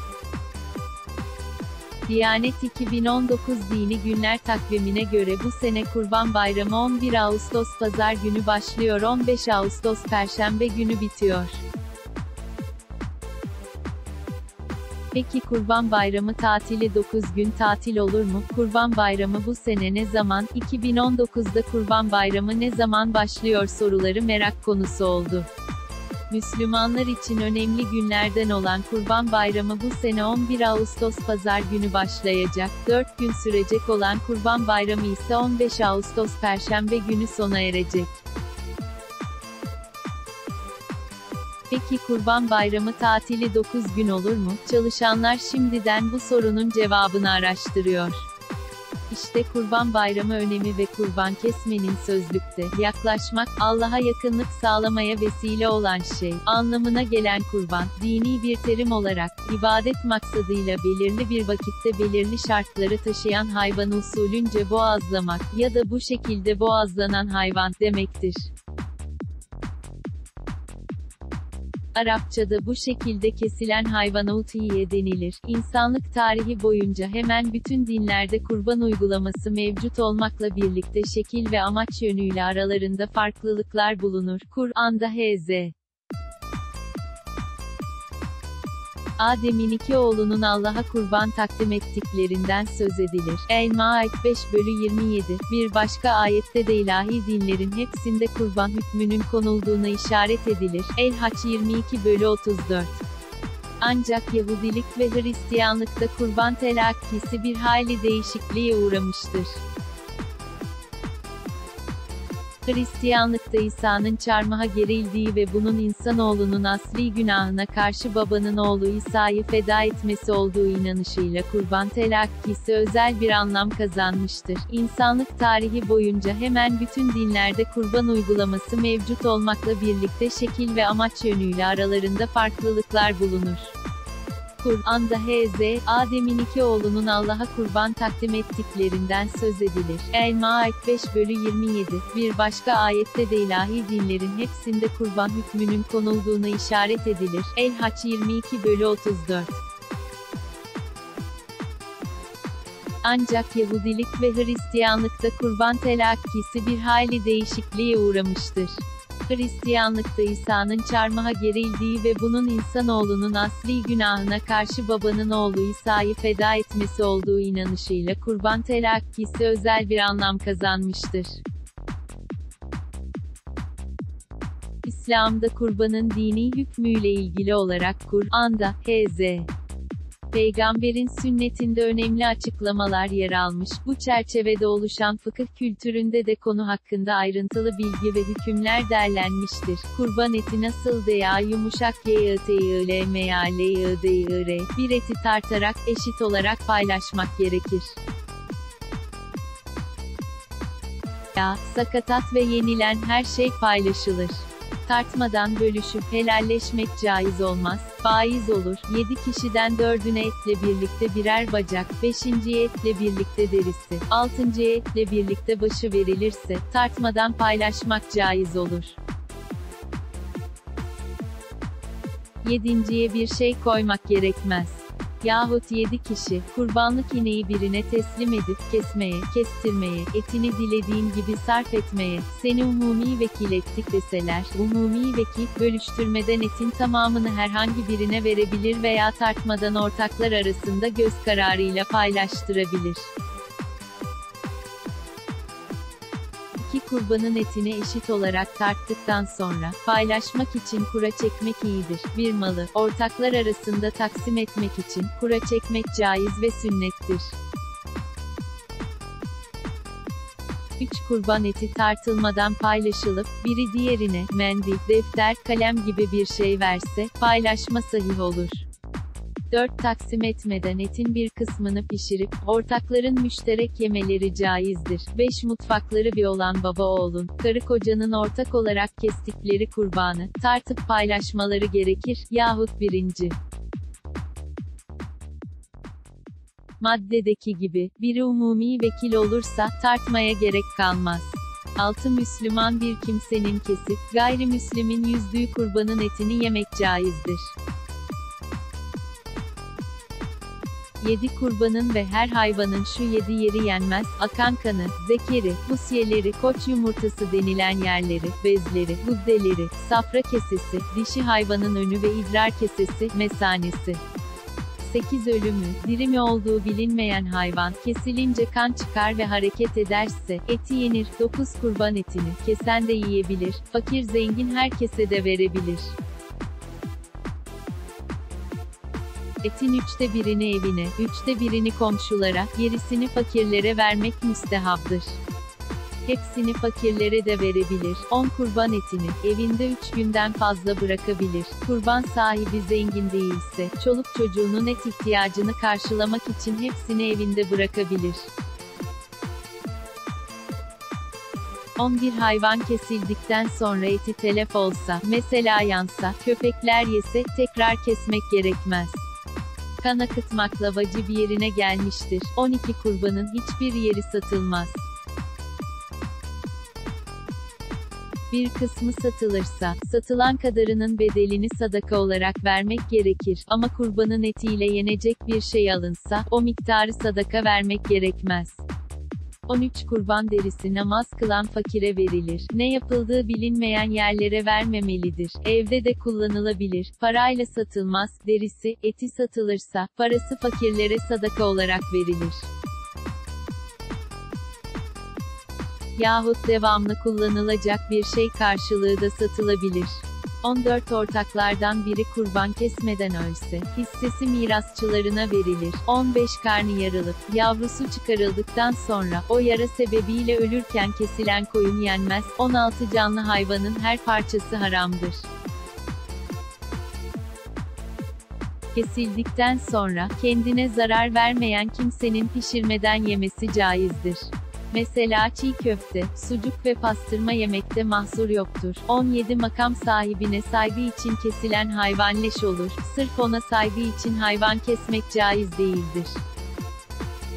Diyanet 2019 dini günler takvimine göre bu sene Kurban Bayramı 11 Ağustos Pazar günü başlıyor 15 Ağustos Perşembe günü bitiyor. Peki Kurban Bayramı tatili 9 gün tatil olur mu? Kurban Bayramı bu sene ne zaman? 2019'da Kurban Bayramı ne zaman başlıyor soruları merak konusu oldu. Müslümanlar için önemli günlerden olan Kurban Bayramı bu sene 11 Ağustos Pazar günü başlayacak. 4 gün sürecek olan Kurban Bayramı ise 15 Ağustos Perşembe günü sona erecek. Peki Kurban Bayramı tatili 9 gün olur mu? Çalışanlar şimdiden bu sorunun cevabını araştırıyor. İşte Kurban Bayramı önemi ve kurban kesmenin sözlükte, yaklaşmak, Allah'a yakınlık sağlamaya vesile olan şey, anlamına gelen kurban, dini bir terim olarak, ibadet maksadıyla belirli bir vakitte belirli şartları taşıyan hayvanı usulünce boğazlamak, ya da bu şekilde boğazlanan hayvan, demektir. Arapçada bu şekilde kesilen hayvana utiye denilir. İnsanlık tarihi boyunca hemen bütün dinlerde kurban uygulaması mevcut olmakla birlikte şekil ve amaç yönüyle aralarında farklılıklar bulunur. Kur'an'da Hz. Adem'in iki oğlunun Allah'a kurban takdim ettiklerinden söz edilir. El-Maid 5 bölü 27. Bir başka ayette de ilahi dinlerin hepsinde kurban hükmünün konulduğuna işaret edilir. El-Haç 22 bölü 34. Ancak Yahudilik ve Hristiyanlıkta kurban telakkisi bir hayli değişikliğe uğramıştır. Hristiyanlıkta İsa'nın çarmıha gerildiği ve bunun insanoğlunun asli günahına karşı babanın oğlu İsa'yı feda etmesi olduğu inanışıyla kurban telakkisi özel bir anlam kazanmıştır. İnsanlık tarihi boyunca hemen bütün dinlerde kurban uygulaması mevcut olmakla birlikte şekil ve amaç yönüyle aralarında farklılıklar bulunur. Kur'an'da Hz. Adem'in iki oğlunun Allah'a kurban takdim ettiklerinden söz edilir. El-Maid 5 bölü 27. Bir başka ayette de ilahi dinlerin hepsinde kurban hükmünün konulduğuna işaret edilir. El-Haç 22 bölü 34. Ancak Yahudilik ve Hristiyanlıkta kurban telakkisi bir hayli değişikliğe uğramıştır. Hristiyanlıkta İsa'nın çarmıha gerildiği ve bunun insanoğlunun asli günahına karşı babanın oğlu İsa'yı feda etmesi olduğu inanışıyla kurban telakkisi özel bir anlam kazanmıştır. İslam'da kurbanın dini hükmüyle ilgili olarak Kur'an'da, Hz. Peygamberin sünnetinde önemli açıklamalar yer almış. Bu çerçevede oluşan fıkıh kültüründe de konu hakkında ayrıntılı bilgi ve hükümler derlenmiştir. Kurban eti nasıl veya yumuşak YITILMYALYIDIR, bir eti tartarak, eşit olarak paylaşmak gerekir. Ya, sakatat ve yenilen her şey paylaşılır tartmadan bölüşüp helalleşmek caiz olmaz, faiz olur, 7 kişiden 4'üne etle birlikte birer bacak, 5. etle birlikte derisi, 6. etle birlikte başı verilirse, tartmadan paylaşmak caiz olur. Yedinciye bir şey koymak gerekmez yahut yedi kişi, kurbanlık ineği birine teslim edip, kesmeye, kestirmeye, etini dilediğin gibi sarf etmeye, seni umumi vekil ettik deseler, umumi vekil, bölüştürmeden etin tamamını herhangi birine verebilir veya tartmadan ortaklar arasında göz kararıyla paylaştırabilir. Kurbanın etini eşit olarak tarttıktan sonra, paylaşmak için kura çekmek iyidir. Bir malı, ortaklar arasında taksim etmek için, kura çekmek caiz ve sünnettir. 3 kurban eti tartılmadan paylaşılıp, biri diğerine, mendil, defter, kalem gibi bir şey verse, paylaşma sahih olur. 4 taksim etmeden etin bir kısmını pişirip, ortakların müşterek yemeleri caizdir. 5 mutfakları bir olan baba oğlun, karı kocanın ortak olarak kestikleri kurbanı, tartıp paylaşmaları gerekir, yahut birinci. Maddedeki gibi, biri umumi vekil olursa, tartmaya gerek kalmaz. 6. Müslüman bir kimsenin kesip, gayrimüslimin yüzdüğü kurbanın etini yemek caizdir. 7 kurbanın ve her hayvanın şu yedi yeri yenmez, akan kanı, zekeri, husyeleri, koç yumurtası denilen yerleri, bezleri, guddeleri, safra kesesi, dişi hayvanın önü ve idrar kesesi, mesanesi. 8 ölümü, diri mi olduğu bilinmeyen hayvan, kesilince kan çıkar ve hareket ederse, eti yenir, 9 kurban etini, kesen de yiyebilir, fakir zengin herkese de verebilir. Etin üçte birini evine, üçte birini komşulara, gerisini fakirlere vermek müstehaptır. Hepsini fakirlere de verebilir. 10 kurban etini, evinde 3 günden fazla bırakabilir. Kurban sahibi zengin değilse, çoluk çocuğunun et ihtiyacını karşılamak için hepsini evinde bırakabilir. 11 hayvan kesildikten sonra eti telef olsa, mesela yansa, köpekler yese, tekrar kesmek gerekmez kan akıtmakla vacip yerine gelmiştir. 12 kurbanın hiçbir yeri satılmaz. Bir kısmı satılırsa, satılan kadarının bedelini sadaka olarak vermek gerekir, ama kurbanın etiyle yenecek bir şey alınsa, o miktarı sadaka vermek gerekmez. 13 kurban derisi namaz kılan fakire verilir. Ne yapıldığı bilinmeyen yerlere vermemelidir. Evde de kullanılabilir. Parayla satılmaz. Derisi, eti satılırsa, parası fakirlere sadaka olarak verilir. Yahut devamlı kullanılacak bir şey karşılığı da satılabilir. 14 ortaklardan biri kurban kesmeden ölse, hissesi mirasçılarına verilir. 15 karnı yarılıp, yavrusu çıkarıldıktan sonra, o yara sebebiyle ölürken kesilen koyun yenmez. 16 canlı hayvanın her parçası haramdır. Kesildikten sonra, kendine zarar vermeyen kimsenin pişirmeden yemesi caizdir. Mesela çiğ köfte, sucuk ve pastırma yemekte mahsur yoktur. 17 makam sahibine saygı için kesilen hayvan leş olur. Sırf ona saygı için hayvan kesmek caiz değildir.